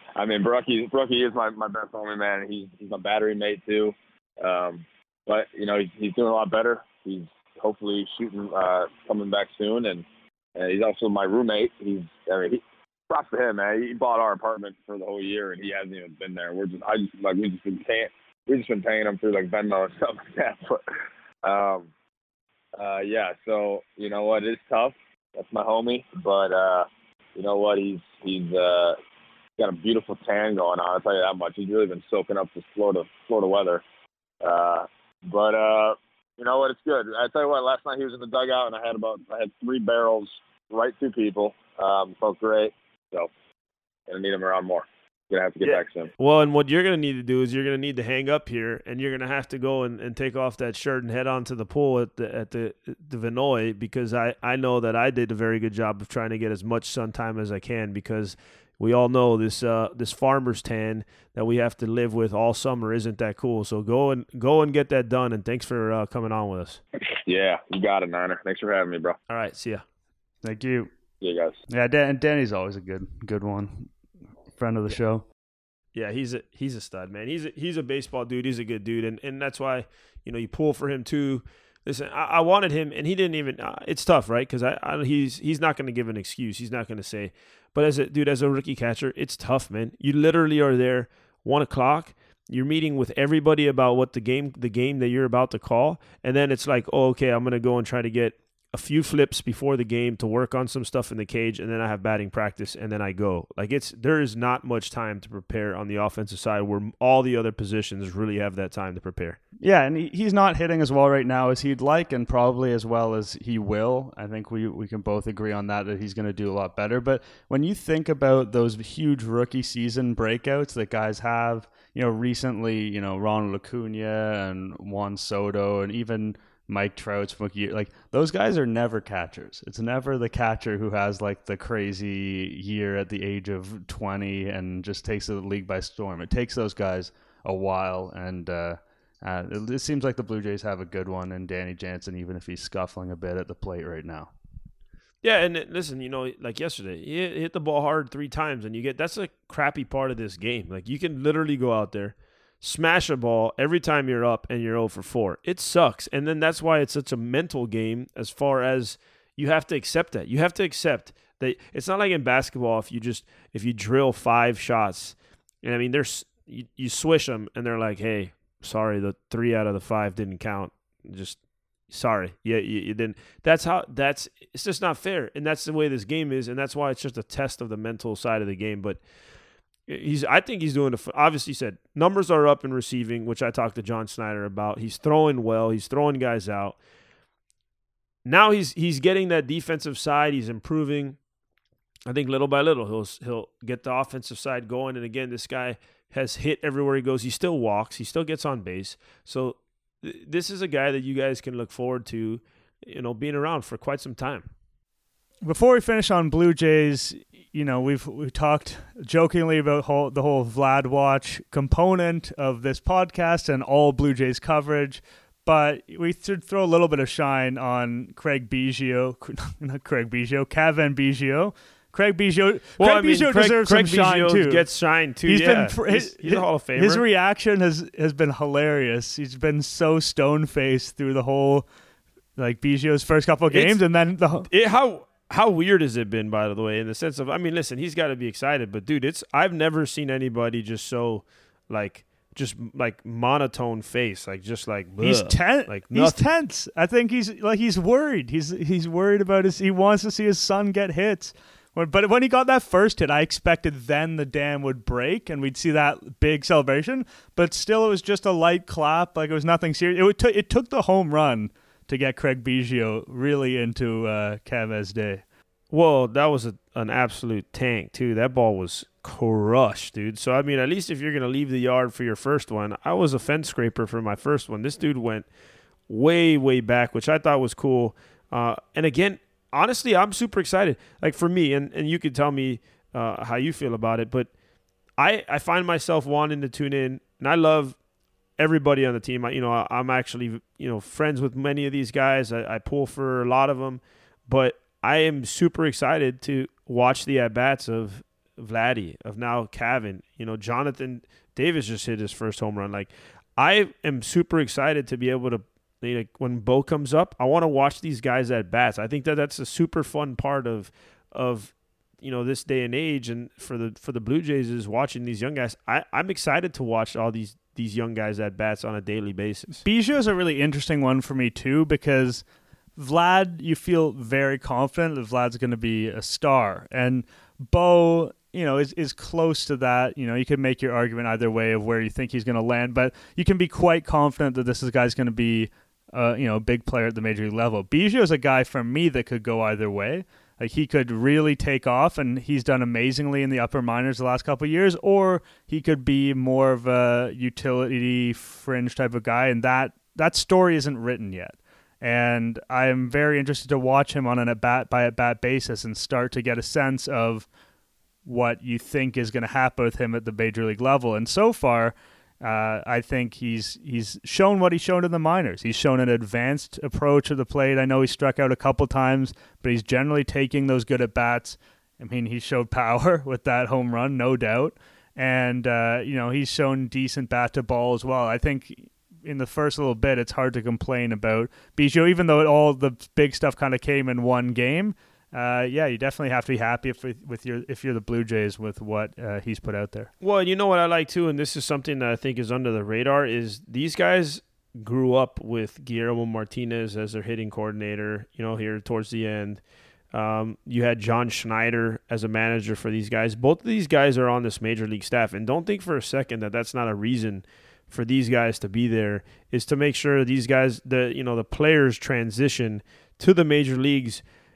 I mean, Borucki, Borucki is my, my best homie, man. He's he's my battery mate too. Um, but you know he's, he's doing a lot better. He's hopefully shooting uh, coming back soon, and, and he's also my roommate. He's I mean he, props to him, man. He bought our apartment for the whole year, and he hasn't even been there. We're just I just like we just been paying we just been paying him through like Venmo and stuff like that. But um, uh, yeah, so you know what, it's tough. That's my homie, but uh, you know what, he's he's uh, got a beautiful tan going on. I'll tell you that much. He's really been soaking up this Florida Florida weather. Uh, but uh, you know what? It's good. I tell you what. Last night he was in the dugout, and I had about I had three barrels right to people. Um, felt great. So gonna need him around more. Gonna have to get yeah. back soon. Well, and what you're gonna need to do is you're gonna need to hang up here, and you're gonna have to go and, and take off that shirt and head on to the pool at the at the the Vinoy because I I know that I did a very good job of trying to get as much sun time as I can because we all know this uh, this farmer's tan that we have to live with all summer isn't that cool. So go and go and get that done. And thanks for uh, coming on with us. Yeah, you got it, Niner. Thanks for having me, bro. All right, see ya. Thank you. Yeah, guys. Yeah, Dan- Danny's always a good good one, friend of the show. Yeah, he's a he's a stud, man. He's a, he's a baseball dude. He's a good dude, and and that's why you know you pull for him too. Listen, I, I wanted him, and he didn't even. Uh, it's tough, right? Because I, I, he's he's not going to give an excuse. He's not going to say, but as a dude, as a rookie catcher, it's tough, man. You literally are there one o'clock. You're meeting with everybody about what the game, the game that you're about to call, and then it's like, oh, okay, I'm gonna go and try to get a few flips before the game to work on some stuff in the cage, and then I have batting practice, and then I go. Like it's there is not much time to prepare on the offensive side, where all the other positions really have that time to prepare. Yeah, and he, he's not hitting as well right now as he'd like, and probably as well as he will. I think we we can both agree on that that he's going to do a lot better. But when you think about those huge rookie season breakouts that guys have, you know, recently, you know, Ronald Acuna and Juan Soto, and even Mike Trout's Mookie, like those guys are never catchers. It's never the catcher who has like the crazy year at the age of 20 and just takes the league by storm. It takes those guys a while, and uh, uh, it, it seems like the Blue Jays have a good one in Danny Jansen, even if he's scuffling a bit at the plate right now. Yeah, and listen, you know, like yesterday, he hit the ball hard three times, and you get that's a crappy part of this game. Like you can literally go out there smash a ball every time you're up and you're 0 for 4. It sucks. And then that's why it's such a mental game as far as you have to accept that. You have to accept that it's not like in basketball if you just if you drill 5 shots and I mean there's you, you swish them and they're like, "Hey, sorry, the 3 out of the 5 didn't count." Just sorry. Yeah, you, you didn't. That's how that's it's just not fair. And that's the way this game is and that's why it's just a test of the mental side of the game, but He's, I think he's doing. A, obviously, said numbers are up in receiving, which I talked to John Schneider about. He's throwing well. He's throwing guys out. Now he's he's getting that defensive side. He's improving. I think little by little he'll he'll get the offensive side going. And again, this guy has hit everywhere he goes. He still walks. He still gets on base. So th- this is a guy that you guys can look forward to, you know, being around for quite some time. Before we finish on Blue Jays, you know we've we talked jokingly about whole, the whole Vlad watch component of this podcast and all Blue Jays coverage, but we should throw a little bit of shine on Craig Biggio, not Craig Biggio, Cavan Biggio. Craig Biggio, well, Craig I mean, Biggio Craig, deserves Craig some shine too. Gets shine too. He's yeah. been he's, he's a Hall of Famer. His reaction has has been hilarious. He's been so stone faced through the whole like Biggio's first couple of games, It's- and then the it, how how weird has it been by the way in the sense of i mean listen he's got to be excited but dude it's i've never seen anybody just so like just like monotone face like just like He's tense. like he's tense. I think he's like he's worried. He's he's worried about his. He wants to see his son get hits. But when he got that first hit, I expected then the dam would break and we'd see that big celebration. But still, it was just a light clap. Like it was nothing serious. It would t- it took the home run to get Craig Biggio really into uh, Cavez Day. well that was a, an absolute tank too. That ball was crushed dude. So i mean at least if you're gonna leave the yard for your first one i was a fence scraper for my first one. This dude went way way back which i thought was cool. Uh, and again honestly i'm super excited. Like for me and, and you could tell me uh, how you feel about it but I, I find myself wanting to tune in and i love everybody on the team I, you know I, i'm actually you know friends with many of these guys I, I pull for a lot of them but i am super excited to watch the at-bats of vladdy of now Cavan. you know jonathan davis just hit his first home run like i am super excited to be able to you know, when Bo comes up, I want to watch these guys at bats. I think that that's a super fun part of of you know this day and age, and for the for the Blue Jays is watching these young guys. I I'm excited to watch all these these young guys at bats on a daily basis. Biggio is a really interesting one for me too because Vlad, you feel very confident that Vlad's going to be a star, and Bo, you know, is is close to that. You know, you could make your argument either way of where you think he's going to land, but you can be quite confident that this guy's going to be, uh, you know, a big player at the major league level. Biggio is a guy for me that could go either way. Like he could really take off, and he's done amazingly in the upper minors the last couple years, or he could be more of a utility fringe type of guy, and that that story isn't written yet. And I'm very interested to watch him on an at bat by at bat basis and start to get a sense of what you think is going to happen with him at the major league level. And so far, uh, I think he's he's shown what he's shown in the minors. He's shown an advanced approach to the plate. I know he struck out a couple times, but he's generally taking those good at bats. I mean, he showed power with that home run, no doubt, and uh, you know he's shown decent bat to ball as well. I think in the first little bit, it's hard to complain about Biggio, even though it, all the big stuff kind of came in one game. Uh, yeah, you definitely have to be happy if with your if you're the Blue Jays with what uh, he's put out there. Well, you know what I like too, and this is something that I think is under the radar is these guys grew up with Guillermo Martinez as their hitting coordinator. You know, here towards the end. Um, you had John Schneider as a manager for these guys. Both of these guys are on this major league staff, and don't think for a second that that's not a reason for these guys to be there. Is to make sure these guys, the you know, the players transition to the major leagues